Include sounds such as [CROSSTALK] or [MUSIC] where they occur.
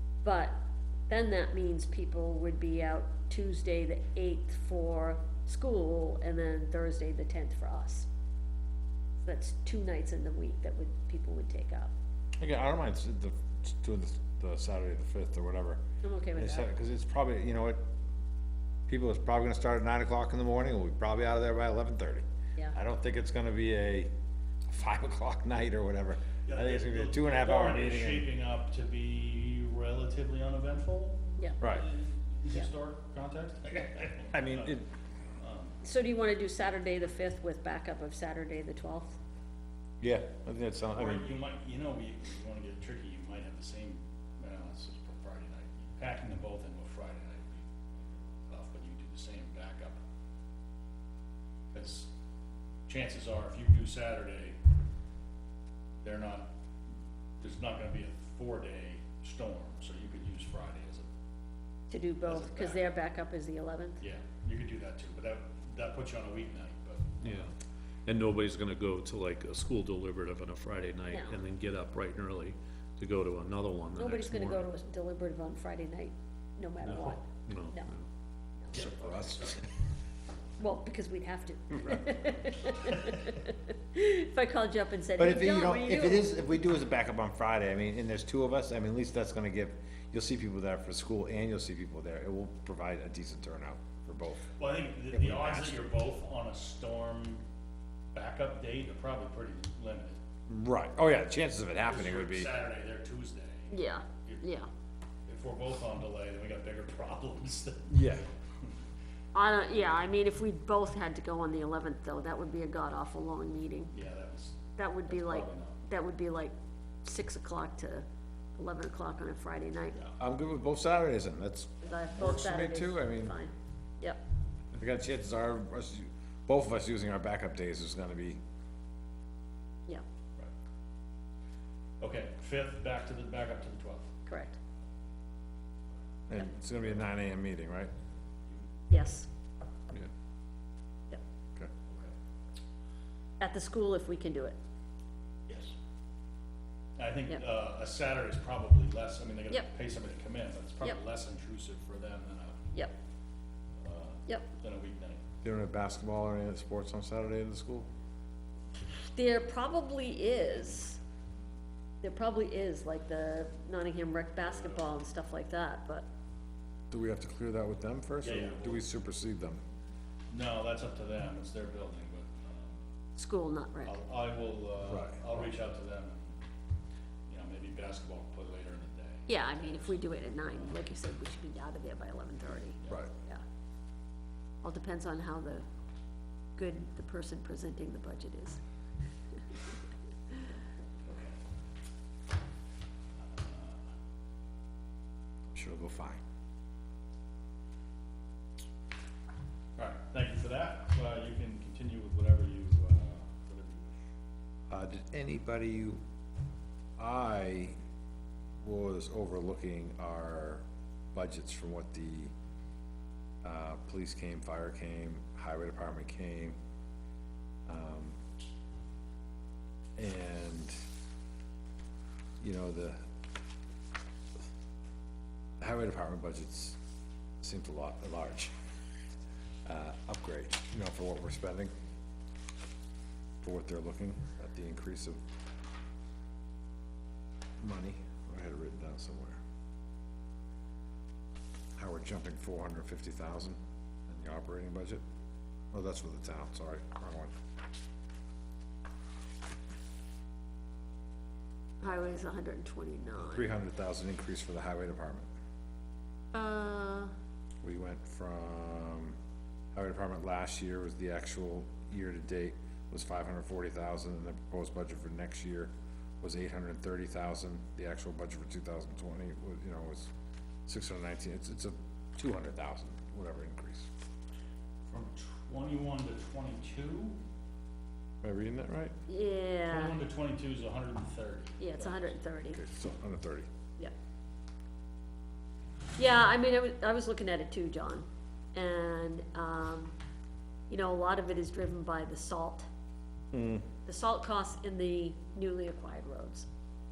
But then that means people would be out Tuesday, the eighth for school, and then Thursday, the tenth for us. That's two nights in the week that would, people would take up. Again, I don't mind s- the, doing the, the Saturday the fifth or whatever. I'm okay with It's, that. cause it's probably, you know what, people is probably gonna start at nine o'clock in the morning, and we'll be probably out of there by eleven thirty. Yeah. I don't think it's gonna be a [LAUGHS] five o'clock night or whatever. I think it's gonna be a two and a half hour warrant is meeting. and- Shaping up to be relatively uneventful Yeah. Right, in Yeah. historic context. I mean, it, So do you wanna do Saturday the fifth with backup of Saturday the twelfth? yeah, I think that's, I Or mean, you might, you know, you, you wanna get tricky, you might have the same, well, this is for Friday night, packing them both in with Friday night would be tough, but you do the same backup. Cause chances are, if you do Saturday, they're not, there's not gonna be a four-day storm, so you could use Friday as a To do both, cause their backup is the eleventh? Yeah, you could do that too, but that, that puts you on a weeknight, but Yeah, and nobody's gonna go to like a school deliberative on a Friday night No. and then get up bright and early to go to another one the Nobody's next gonna go morning. to a deliberative on Friday night, no matter what. No, No. no. except for us. Well, because we'd have to. [LAUGHS] If I called you up and said, But if, hey, you John, know, what do you if it do? is, if we do as a backup on Friday, I mean, and there's two of us, I mean, at least that's gonna give, you'll see people there for school and you'll see people there. It will provide a decent turnout for both. Well, I think the, we the odds asked. that you're both on a storm backup date are probably pretty limited. Right, oh yeah, chances of it happening would be, Saturday, they're Tuesday. Yeah, yeah. If we're both on delay, then we got bigger [LAUGHS] problems. yeah, I don't, yeah, I mean, if we both had to go on the eleventh though, that would be a god-awful long meeting. Yeah, that was, That would be like, probably not. that would be like six o'clock to eleven o'clock on a Friday night. I'm good with both Saturdays and that's, The- both Works for me Saturdays, too, I mean- Fine, yep, we got chances are, us, both of us using our backup days is gonna be, yeah, okay, fifth, back to the, back up to the twelfth. correct, and it's gonna be a nine AM meeting, right? yes. Yeah. Yep. Okay. At the school if we can do it, Yes. I think, Yep. uh, a Saturday's probably less, I mean, they gotta Yep. pay somebody to come in, but it's probably Yep. less intrusive for them than a, yep, yep. than a weeknight. You don't have basketball or any other sports on Saturday in the school? There probably is, there probably is, like the Nottingham rec basketball and stuff like that, but, Do we have to clear that with them first, Yeah, or yeah. do we supersede them? No, that's up to them, it's their building, but, um, school, not rec. I'll, I will, Right. uh, I'll reach out to them, you know, maybe basketball play later in the day. Yeah, I mean, if we do it at nine, like you said, we should be out of there by eleven thirty, Right. yeah. All depends on how the, good the person presenting the budget is. Sure, it'll go fine. All right, thank you for that, uh, you can continue with whatever you, uh, whatever you wish. Uh, did anybody, I was overlooking our budgets from what the, uh, police came, fire came, highway department came. Um, and, you know, the the highway department budgets seemed a lot, a large, uh, upgrade, you know, for what we're spending for what they're looking, at the increase of money, I had it written down somewhere. How we're jumping four hundred and fifty thousand in the operating budget, oh, that's for the town, sorry, wrong one. Highway's hundred and twenty-nine. Three hundred thousand increase for the highway department, Uh, we went from, highway department last year was the actual year-to-date was five hundred and forty thousand, and the proposed budget for next year was eight hundred and thirty thousand, the actual budget for two thousand twenty was, you know, was six hundred and nineteen, it's, it's a two hundred thousand, whatever increase. From twenty-one to twenty-two? Am I reading that right? yeah, Twenty-one to twenty-two is hundred and thirty. yeah, it's hundred and thirty. Okay, so under thirty. Yeah. Yeah, I mean, I was, I was looking at it too, John, and, um, you know, a lot of it is driven by the salt. The salt costs in the newly acquired roads.